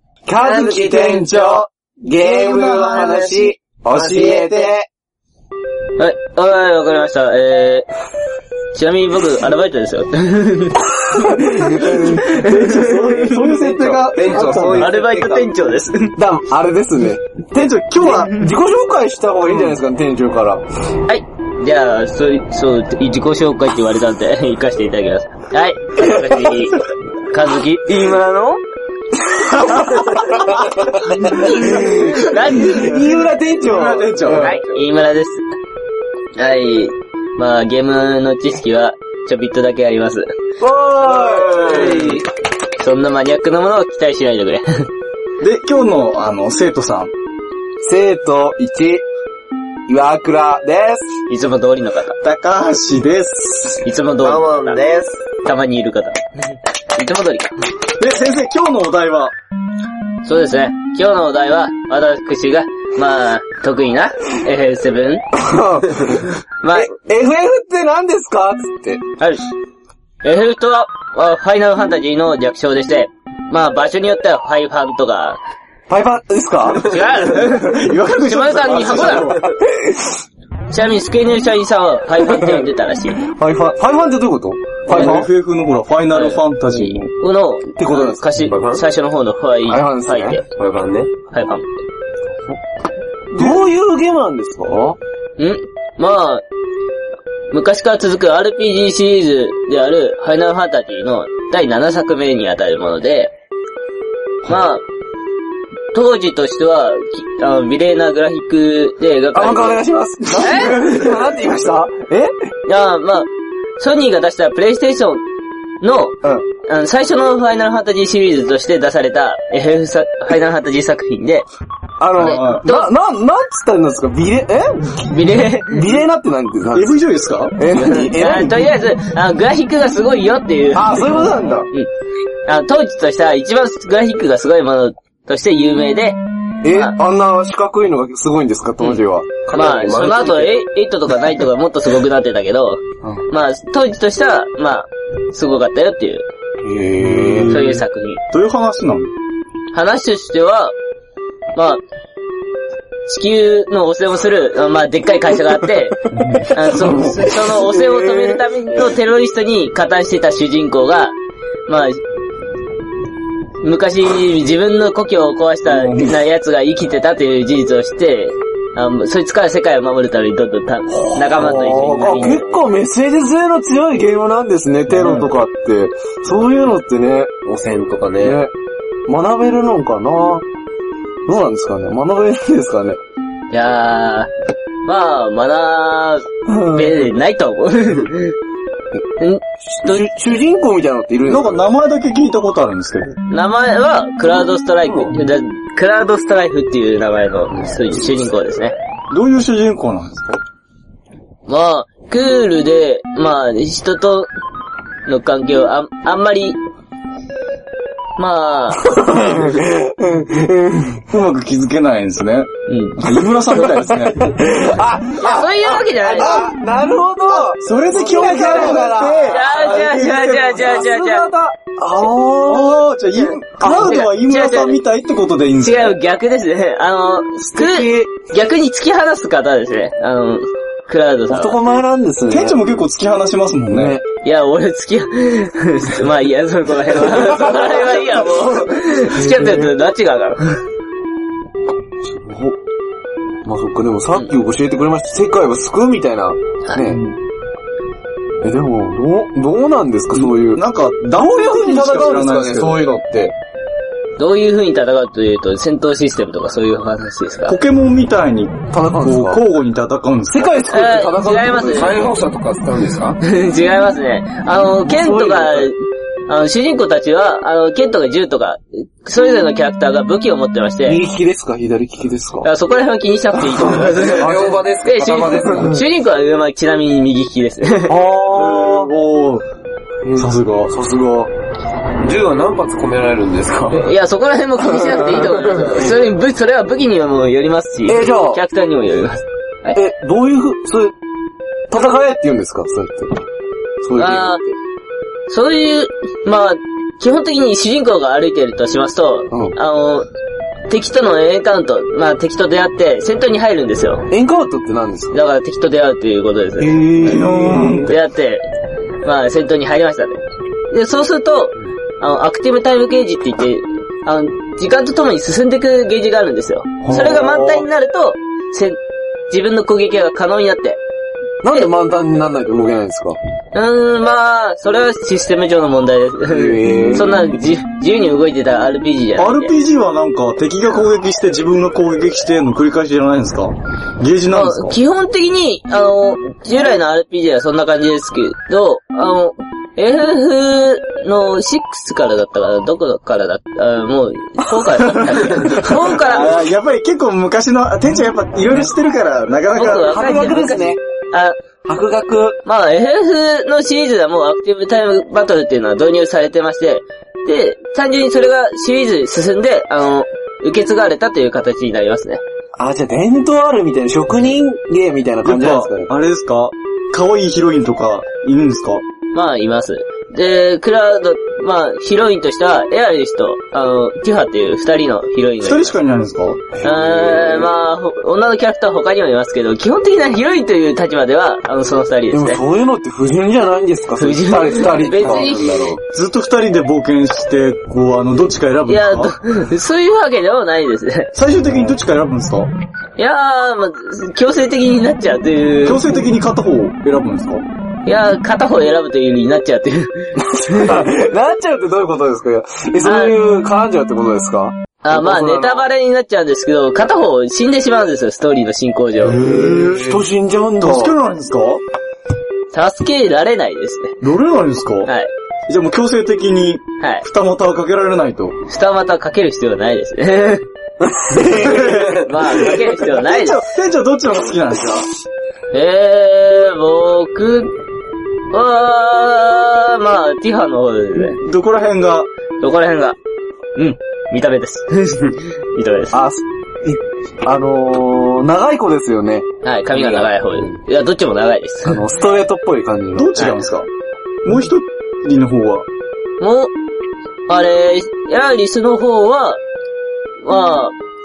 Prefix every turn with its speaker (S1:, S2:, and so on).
S1: かずき店長、ゲームの話、教えて。
S2: はい、はい、わかりました。えー、ちなみに僕、アルバイト ですよ。
S3: そういう、そういう設定があったん
S1: 店長そういう
S3: だ。
S2: アルバイト店長です。
S1: だ、あれですね。店長、今日は自己紹介した方がいいんじゃないですか、店長から。
S2: はい。じゃあ、そうい、そう、自己紹介って言われたんで、 行かせていただきます。はい。かずき。今の 何
S1: 飯浦店
S3: 飯
S1: 長。
S3: 浦店長
S2: はい、飯村です。はい。まあ、ゲームの知識は、ちょびっとだけあります。
S1: おーい。
S2: そんなマニアックなものを期待しないでくれ。
S3: で、今日の、あの、生徒さん。
S1: 生徒1、岩倉です。
S2: いつも通りの方。
S3: 高橋です。
S2: いつも通りの方。
S1: です。
S2: たまにいる方。いつも通りか。
S3: で、先生、今日のお題は、
S2: そうですね。今日のお題は、私が、まあ、得意な、えー、セブン。まあ、
S1: FF って何ですかつって。
S2: はい。エフェルトは、まあファイナルファンタジーの略称でして、まあ、場所によってはファイファンとか、
S1: パイパですか
S2: 違 う
S3: 岩倉
S2: 島田さんに箱だろちなみに、スケニュー社員さんはファイファンって呼んでた らしい。
S1: パイパン、パイパンってどういうことパイパン
S3: FF のほら、ファイナルファンタジーの。
S2: の、
S1: てことなんです
S2: 歌詞
S1: ファイファン
S2: 最初の方のファイ、
S1: ファイファンですね
S2: ファイで
S4: これからね。
S2: ファイファン。
S1: どういうゲームなんですか
S2: んまあ、昔から続く RPG シリーズであるファイナルファンタジーの第7作目にあたるもので、まあ、当時としては、きあの美麗なグラフィックで描
S1: あ、もう
S2: か
S1: 一回お願
S2: れ
S1: いします。 え今何て言いましたえ
S2: て、あまあ、ソニーが出したプレイステーションの
S1: うん。
S2: あの最初のファイナルファンタジーシリーズとして出された FF さファイナルファンタジー作品で、
S1: あの、
S3: は
S1: な、な、なんつったんですかビレ、え
S2: 美麗、
S1: ビレなってなんて、なん
S3: FF 女優ですか
S1: え、何
S2: あ
S1: え、
S2: とりあえずあの、グラフィックがすごいよっていう。
S1: あ、そういうことなんだ。
S2: あの当時としては一番グラフィックがすごいものとして有名で、
S1: え、
S2: ま
S1: あんな四角いのがすごいんですか当時は。
S2: まあ、その後エイ8とか9とかもっとすごくなってたけど、まあ、当時としては、まあ、すごかったよっていう、
S1: へ
S2: そういう作品。
S3: どういう話なの
S2: 話としては、まあ、地球の汚染をする、あまあ、でっかい会社があって、あのそそその汚染を止めるためのテロリストに加担してた主人公が、まあ、昔自分の故郷を壊したな奴が生きてたという事実を知って、あのそいつから世界を守るためにどんどんた仲間と一緒に
S1: あ、結構メッセージ性の強いゲームなんですね、テロとかって。そういうのってね、
S4: 汚染とかね。
S1: ね、学べるのかなどうなんですかね学べるんですかね
S2: いやー、まあ、学べないと 思う。ん
S1: 主主人公みたいなのっているんで
S3: な
S1: す
S3: んか
S1: か
S3: 名前だけ聞いたことあるんですけど。
S2: 名前は、クラウドストライク、だクラウドストライフっていう名前の主主人公ですね。
S3: どういう主人公なんですか
S2: まあ、クールで、まあ、人との関係をあんあんまり、まあ、
S3: うまく気づけないんですね。
S2: うん。
S3: 飯村さんみたいですね。
S2: そういうわけじゃないです。
S1: あ、なるほど
S3: それで今日やるんだって。
S2: じゃあじゃあじゃあじゃあじゃあじゃ
S1: さすが
S2: あ
S1: だあ
S3: ああ、じゃあ、いカードは飯村さんみたいってことでいいんですか
S2: 違う、逆ですね。あの、クー逆に突き放す方ですね。あの、クラウド
S1: ー
S2: さんは。
S1: 男前なんですね。
S3: 店長も結構突き放しますもんね。
S1: ね。
S2: いや、俺付き合う、 まあいいや、そこら辺は。そこら辺はいいや、もう。付き合ってると、拉致が上がる。
S1: おまあそっか、でもさっき教えてくれました。世界を救うみたいな。ね。え、でも、どう、どうなんですか、そういう。
S3: なんか、ダウン役にしか知らないですけど、
S1: そういうのって。
S2: どういう風に戦うというと、戦闘システムとかそういう話ですか
S3: ポケモンみたいに、
S1: 戦う
S3: こ
S1: ん
S3: う
S1: です、か
S3: 交互に戦うんです
S1: 世
S3: か
S1: 界救って戦うってこと
S2: 違います
S1: ですか
S4: 才能者とか使うんですか
S2: 違いますね。あの、剣とか、あの、主人公たちは、あの、剣とか銃とか、それぞれのキャラクターが武器を持ってまして、
S1: 右利きですか左利きですか
S2: あそこら辺は気にしなくていいと思います。
S4: 両場ですか
S2: で、主
S4: 片場ですか
S2: 人主人公は、まあ、ちなみに右利きです。
S1: あー。
S3: おー、さすが。
S1: さすが。
S4: 銃は何発込められるんですか
S2: いや、そこら辺も気にしなくていいと思います。それに武それは武器にもよりますし、
S1: えじゃあ
S2: キャラクターにもよります。
S1: え、どういうふう、それ、戦えって言うんですかそうやって。そういうゲーム
S2: あ
S1: って。
S2: そういう、まあ、基本的に主人公が歩いてるとしますと、
S1: うん
S2: あの、敵とのエンカウント、まあ敵と出会って戦闘に入るんですよ。
S1: エンカウントって何ですか
S2: だから敵と出会うということです
S1: え
S2: ね。
S1: ー。
S2: 出会って、まあ戦闘に入りましたね。で、そうすると、あの、アクティブタイムゲージって言って、あの、時間とともに進んでいくゲージがあるんですよ。
S1: ほう
S2: それが満タンになると、せ自分の攻撃が可能になって、
S1: なんで満タンにならないと動けないんですか
S2: うーん、まあ、それはシステム上の問題
S1: へ
S2: で
S1: ー
S2: す。そんな自自由に動いてた RPG じゃないんで。
S3: RPG はなんか敵が攻撃して自分が攻撃しての繰り返しじゃないんですかゲージなんです
S2: まあ
S3: か
S2: 基本的に、あの、従来の RPG はそんな感じですけど、あの、FF の6からだったかな、どこからだったあもう、4か らだったかな4から、
S3: あーやっぱり結構昔の、店長やっぱいろいろしてるから、なかな
S2: 僕
S3: か。
S2: 若いんで
S1: ですね。
S2: あ、
S1: 白学。
S2: まあ FF のシリーズはもうアクティブタイムバトルっていうのは導入されてまして、で、単純にそれがシリーズ進んで、あの、受け継がれたという形になりますね。
S1: あ、じゃあ伝統あるみたいな、職人芸みたいな
S3: や
S1: 感
S3: っ
S1: じなんですかね。
S3: ぱ、あれですか可愛いヒロインとか、いるんですか
S2: まあ、います。で、クラウド、まあ、ヒロインとしては、エアリスと、あの、ティファっていう二人のヒロイン
S3: 一
S2: がいま
S3: 人
S2: す
S3: しかいないんですか
S2: えー、まあ、ほ女のキャラクターは他にもいますけど、基本的なヒロインという立場では、あの、その二人
S1: で
S2: です
S1: も
S2: ね。
S1: そういうのって不純じゃないんですか
S2: 不
S1: 二
S2: 純
S1: 人、二人とか。
S2: 別に
S1: なんだろう
S3: ずっと二人で冒険して、こう、あの、どっちか選ぶん
S2: い
S3: です
S2: や、
S3: か
S2: ど そういうわけでもないですね。
S3: 最終的にどっちか選ぶんですか
S2: いやー、まあ、強制的になっちゃうという。
S3: 強制的に片方を選ぶんですか
S2: いやー、片方選ぶというようになっちゃう という。
S1: なっちゃうってどういうことですかえ、そういう絡んじゃうってことですか
S2: あまあ、
S1: そうな
S2: ネ
S1: の
S2: タバレになっちゃうんですけど、片方死んでしまうんですよ、ストーリーの進行上。
S3: ー
S1: 人死んじゃうんだ。
S3: 助けられないんですか
S2: 助けられないですね。
S3: 乗れないんですか
S2: はい。
S3: じゃあもう強制的に、
S2: はい。
S3: 二股をかけられないと。
S2: 二股かける必要はないですね。まあ、かける必要はない
S3: 店
S2: で す
S3: 長。、店長どっちの方が好きなんですか
S2: えー、僕は、まあ、ティファの方ですね。
S3: どこら辺が、
S2: どこら辺が。うん、見た目です。見た目です。は
S1: あ、すいあのー、長い子ですよね。
S2: い、髪が長い方です。いや、どっちも長いです
S1: あ。の、ストレートっぽい感じの。
S3: どっちなんですかもう一人の方は、
S2: もう、あれ、やはりその方は、まあ、